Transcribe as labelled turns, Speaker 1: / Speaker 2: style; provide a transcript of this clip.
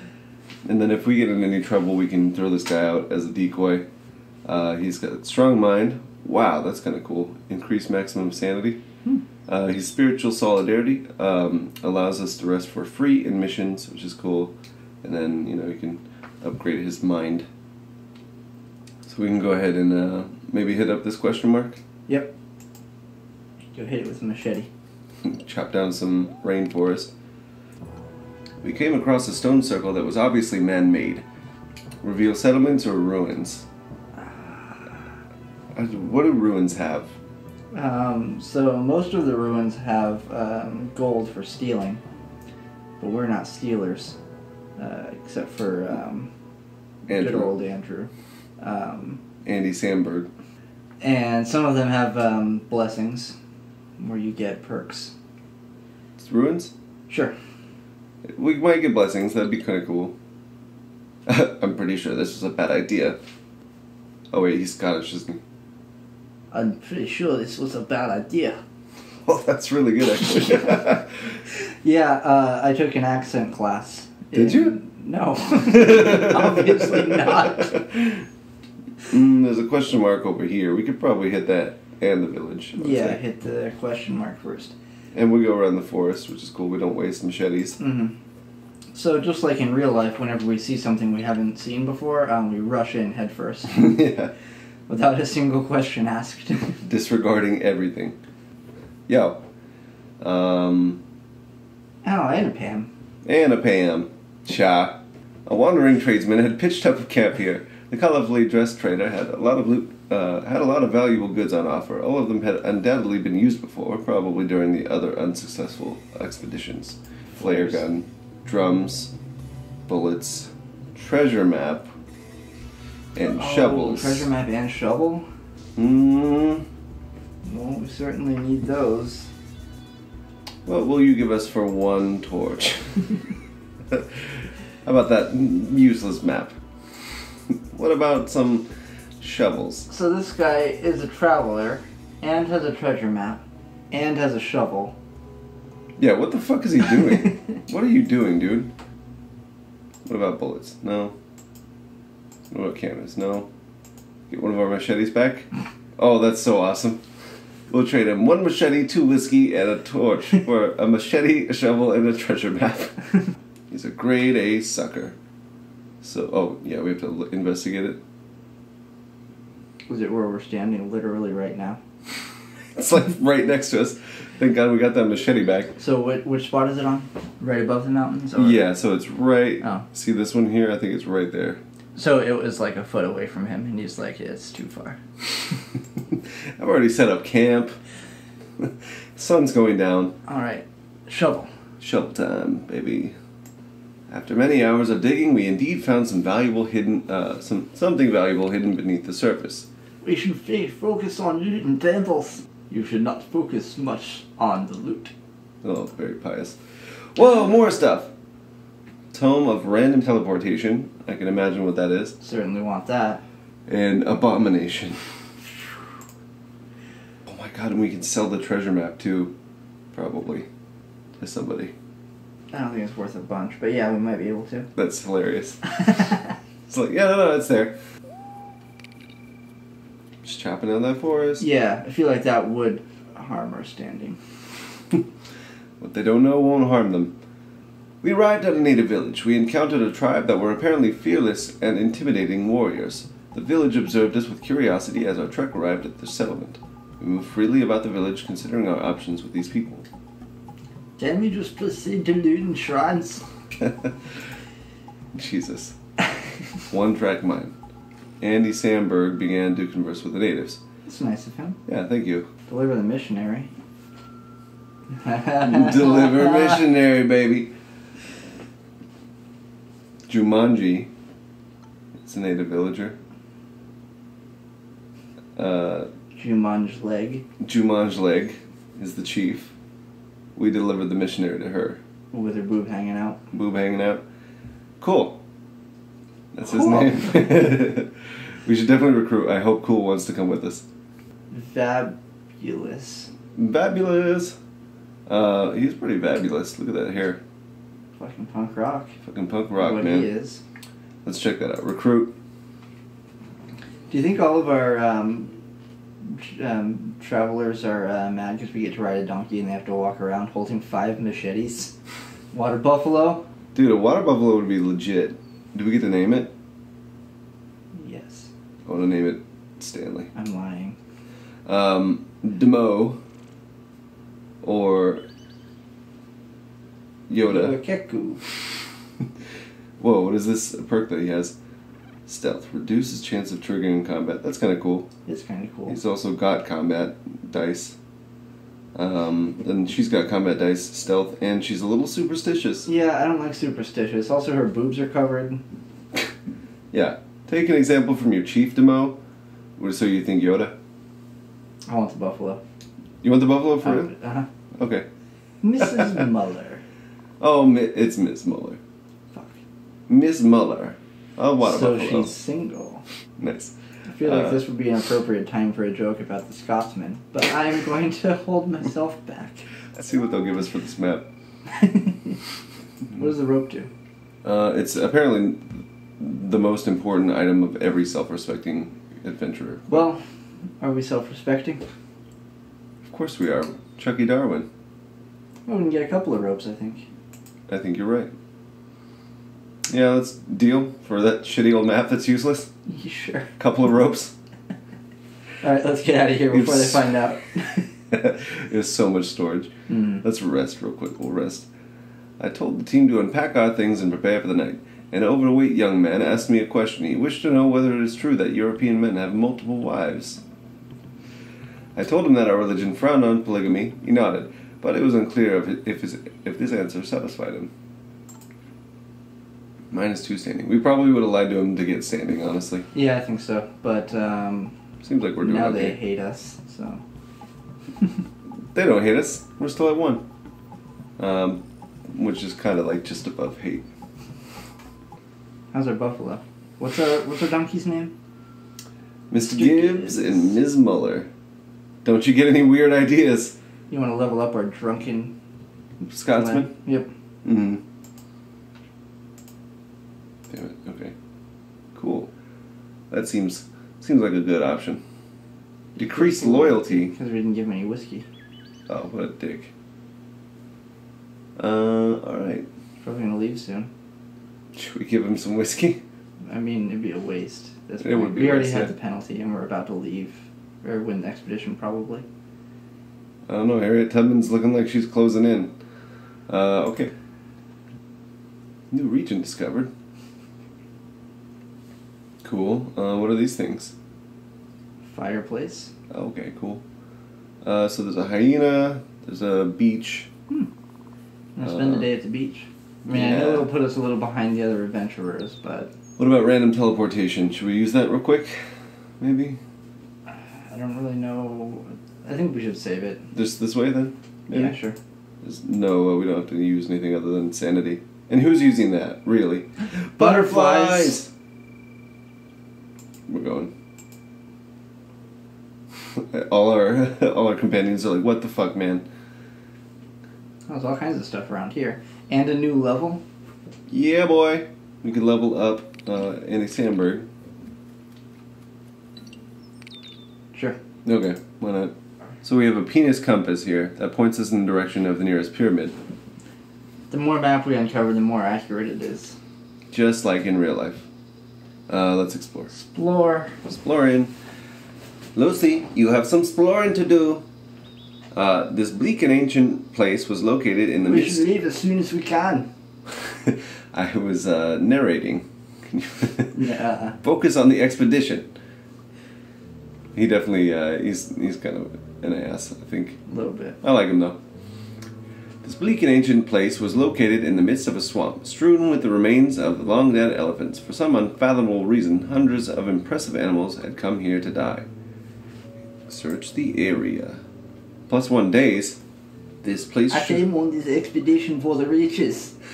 Speaker 1: And then if we get in any trouble, we can throw this guy out as a decoy. Uh, he's got strong mind. Wow, that's kind of cool. Increased maximum sanity. Uh, his spiritual solidarity um, allows us to rest for free in missions, which is cool. And then you know you can upgrade his mind. So we can go ahead and uh, maybe hit up this question mark.
Speaker 2: Yep. Go hit it with a machete.
Speaker 1: chop down some rainforest. We came across a stone circle that was obviously man-made. Reveal settlements or ruins. Uh, What do ruins have?
Speaker 2: Um, so most of the ruins have um, gold for stealing, but we're not stealers, uh, except for um, good old Andrew. Um,
Speaker 1: Andy Samberg.
Speaker 2: and some of them have um, blessings, where you get perks.
Speaker 1: It's ruins?
Speaker 2: Sure.
Speaker 1: We might get blessings, that'd be kind of cool. I'm pretty sure this was a bad idea. Oh wait, he's Scottish, isn't he?
Speaker 2: I'm pretty sure this was a bad idea.
Speaker 1: Well, that's really good actually.
Speaker 2: Yeah, uh, I took an accent class.
Speaker 1: Did
Speaker 2: in-
Speaker 1: you?
Speaker 2: No, obviously not.
Speaker 1: mm, there's a question mark over here. We could probably hit that and the village.
Speaker 2: Yeah, hit the question mark first.
Speaker 1: And we go around the forest, which is cool. We don't waste machetes.
Speaker 2: hmm So just like in real life, whenever we see something we haven't seen before, um, we rush in headfirst.
Speaker 1: yeah.
Speaker 2: without a single question asked.
Speaker 1: Disregarding everything. Yo. Um,
Speaker 2: oh, and Pam.
Speaker 1: and a Pam. Cha. A wandering tradesman had pitched up a camp here. The colorfully dressed trader had a lot of loot, uh, had a lot of valuable goods on offer. All of them had undoubtedly been used before, probably during the other unsuccessful expeditions. Flare gun, drums, bullets, treasure map, and
Speaker 2: Oh,
Speaker 1: shovels.
Speaker 2: treasure map and shovel?
Speaker 1: Mm,
Speaker 2: Well, we certainly need those.
Speaker 1: what will you give us for one torch? How about that useless map? what about some shovels?
Speaker 2: So this guy is a traveler and has a treasure map and has a shovel.
Speaker 1: Yeah, what the fuck is he doing? what are you doing, dude? What about bullets? No. What about cameras? No. Get one of our machetes back? Oh, that's so awesome. We'll trade him one machete, two whiskey, and a torch for a machete, a shovel, and a treasure map. He's a grade A sucker. So, oh, yeah, we have to investigate it.
Speaker 2: Was it where we're standing literally right now?
Speaker 1: It's like right next to us. Thank God we got that machete back.
Speaker 2: So which, which spot is it on? Right above the mountains? Or?
Speaker 1: Yeah, so it's right.
Speaker 2: Oh.
Speaker 1: See this one here? I think it's right there.
Speaker 2: So it was like a foot away from him, and he's like, "It's too far."
Speaker 1: I've already set up camp. Sun's going down.
Speaker 2: All right, shovel.
Speaker 1: Shovel time, baby. After many hours of digging, we indeed found some valuable hidden, uh, some something valuable hidden beneath the surface.
Speaker 2: We should focus on loot and temples. You should not focus much on the loot.
Speaker 1: Oh, very pious. Whoa, more stuff. Tome of random teleportation. I can imagine what that is.
Speaker 2: Certainly want that.
Speaker 1: And abomination. Oh my god, and we can sell the treasure map too, probably, to somebody.
Speaker 2: I don't think it's worth a bunch, but yeah, we might be able to.
Speaker 1: That's hilarious. It's like, yeah, no, no, it's there. Just chopping down that forest.
Speaker 2: yeah, I feel like that would harm our standing.
Speaker 1: What they don't know won't harm them. We arrived at a native village. We encountered a tribe that were apparently fearless and intimidating warriors. The village observed us with curiosity as our trek arrived at the settlement. We moved freely about the village, considering our options with these people.
Speaker 2: Can we just proceed to loot and shrines?
Speaker 1: Jesus. One track mind. Andy Samberg began to converse with the natives.
Speaker 2: That's nice of him.
Speaker 1: Yeah, thank you.
Speaker 2: Deliver the missionary.
Speaker 1: Deliver missionary, baby. Jumanji. It's a native villager. Uh,
Speaker 2: Jumanj leg
Speaker 1: Jumanj Leg is the chief. We delivered the missionary to her.
Speaker 2: with her boob hanging out.
Speaker 1: Boob hanging out. Cool. That's his
Speaker 2: Cool.
Speaker 1: name. we should definitely recruit. I hope Cool wants to come with us.
Speaker 2: Fabulous.
Speaker 1: Fabulous. Uh, he's pretty fabulous. Look at that hair.
Speaker 2: Fucking punk rock.
Speaker 1: Fucking punk rock,
Speaker 2: what
Speaker 1: man.
Speaker 2: he is.
Speaker 1: Let's check that out. Recruit.
Speaker 2: Do you think all of our um, tr- um, travelers are uh, mad because we get to ride a donkey and they have to walk around holding five machetes? Water buffalo?
Speaker 1: Dude, a water buffalo would be legit. Do we get to name it?
Speaker 2: Yes.
Speaker 1: I want to name it Stanley.
Speaker 2: I'm lying.
Speaker 1: Um, Demo. Or Yoda.
Speaker 2: Keku.
Speaker 1: Whoa, what is this perk that he has? Stealth. Reduces chance of triggering combat. That's kind of cool.
Speaker 2: It's kind of cool.
Speaker 1: He's also got combat dice. Um, then she's got combat dice, stealth, and she's a little superstitious.
Speaker 2: Yeah, I don't like superstitious. Also, her boobs are covered.
Speaker 1: Yeah. Take an example from your chief demo. Or So you think Yoda?
Speaker 2: I want the buffalo.
Speaker 1: You want the buffalo for real?
Speaker 2: Uh huh.
Speaker 1: Okay.
Speaker 2: Mrs. Muller.
Speaker 1: Oh, it's Miss Muller.
Speaker 2: Fuck.
Speaker 1: Miss Muller. Oh, water
Speaker 2: so
Speaker 1: buffalo.
Speaker 2: she's single.
Speaker 1: Nice.
Speaker 2: I feel like
Speaker 1: Uh,
Speaker 2: this would be an appropriate time for a joke about the Scotsman, but I'm going to hold myself back.
Speaker 1: Let's see what they'll give us for this map.
Speaker 2: what does the rope do?
Speaker 1: Uh, it's apparently the most important item of every self-respecting adventurer.
Speaker 2: Well, are we self-respecting?
Speaker 1: Of course we are. Chucky Darwin.
Speaker 2: Well, we can get a couple of ropes, I think.
Speaker 1: I think you're right. Yeah, let's deal for that shitty old map that's useless.
Speaker 2: You sure?
Speaker 1: Couple of ropes.
Speaker 2: All right, let's get out of here before they find out.
Speaker 1: There's so much storage.
Speaker 2: Hmm.
Speaker 1: Let's rest real quick. We'll rest. I told the team to unpack our things and prepare for the night. An overweight young man asked me a question. He wished to know whether it is true that European men have multiple wives. I told him that our religion frowned on polygamy. He nodded, but it was unclear if, if, his, if this answer satisfied him. Minus two standing. We probably would have lied to him to get standing, honestly.
Speaker 2: Yeah, I think so. But um,
Speaker 1: Seems like we're doing
Speaker 2: now
Speaker 1: okay.
Speaker 2: they hate us. So
Speaker 1: They don't hate us. We're still at one. Um, which is kind of like just above hate.
Speaker 2: how's our buffalo? What's our what's our donkey's name?
Speaker 1: Mr.
Speaker 2: Mr.
Speaker 1: Gibbs and Ms. Muller. Don't you get any weird ideas,
Speaker 2: You want to level up our drunken
Speaker 1: Scotsman?
Speaker 2: Yep.
Speaker 1: Mm-hmm. Damn it. Okay. Cool. That seems seems like a good option. Decreased loyalty.
Speaker 2: Because we didn't give him any whiskey.
Speaker 1: Oh, what a dick. Uh, all right.
Speaker 2: Probably gonna leave soon.
Speaker 1: Should we give him some whiskey?
Speaker 2: I mean, it'd be a waste. This
Speaker 1: It would be
Speaker 2: we already had the penalty, and we're about to leave or win the expedition probably.
Speaker 1: I don't know. Harriet Tubman's looking like she's closing in. Uh, okay. New region discovered. Cool. Uh, what are these things?
Speaker 2: Fireplace.
Speaker 1: Okay, cool. Uh, so there's a hyena. There's a beach.
Speaker 2: I'm gonna spend the
Speaker 1: Uh,
Speaker 2: day at the beach. I mean, I know it'll put us a little behind the other adventurers, but
Speaker 1: What about random teleportation? Should we use that real quick? Maybe.
Speaker 2: I don't really know. I think we should save it.
Speaker 1: Just this way then. Maybe?
Speaker 2: Yeah, sure.
Speaker 1: There's no, uh, we don't have to use anything other than sanity. And who's using that, really?
Speaker 2: Butterflies.
Speaker 1: Going. all our all our companions are like, "What the fuck, man?"
Speaker 2: There's all kinds of stuff around here, and a new level.
Speaker 1: Yeah, boy. We could level up uh, Andy Samberg.
Speaker 2: Sure.
Speaker 1: Okay, why not? So we have a penis compass here that points us in the direction of the nearest pyramid,
Speaker 2: The more map we uncover, the more accurate it is.
Speaker 1: just like in real life. Uh, let's explore.
Speaker 2: Explore.
Speaker 1: Exploring. Lucy, you have some exploring to do. Uh, this bleak and ancient place was located in the
Speaker 2: We
Speaker 1: midst.
Speaker 2: should leave as soon as we can.
Speaker 1: I was uh, narrating. Can you
Speaker 2: Yeah.
Speaker 1: focus on the expedition? He definitely uh, he's he's kind of an ass. I think
Speaker 2: A little bit.
Speaker 1: I like him though. This bleak and ancient place was located in the midst of a swamp, strewn with the remains of long dead elephants. For some unfathomable reason, hundreds of impressive animals had come here to die. Search the area. Plus one days. This place.
Speaker 2: I came on this expedition for the riches.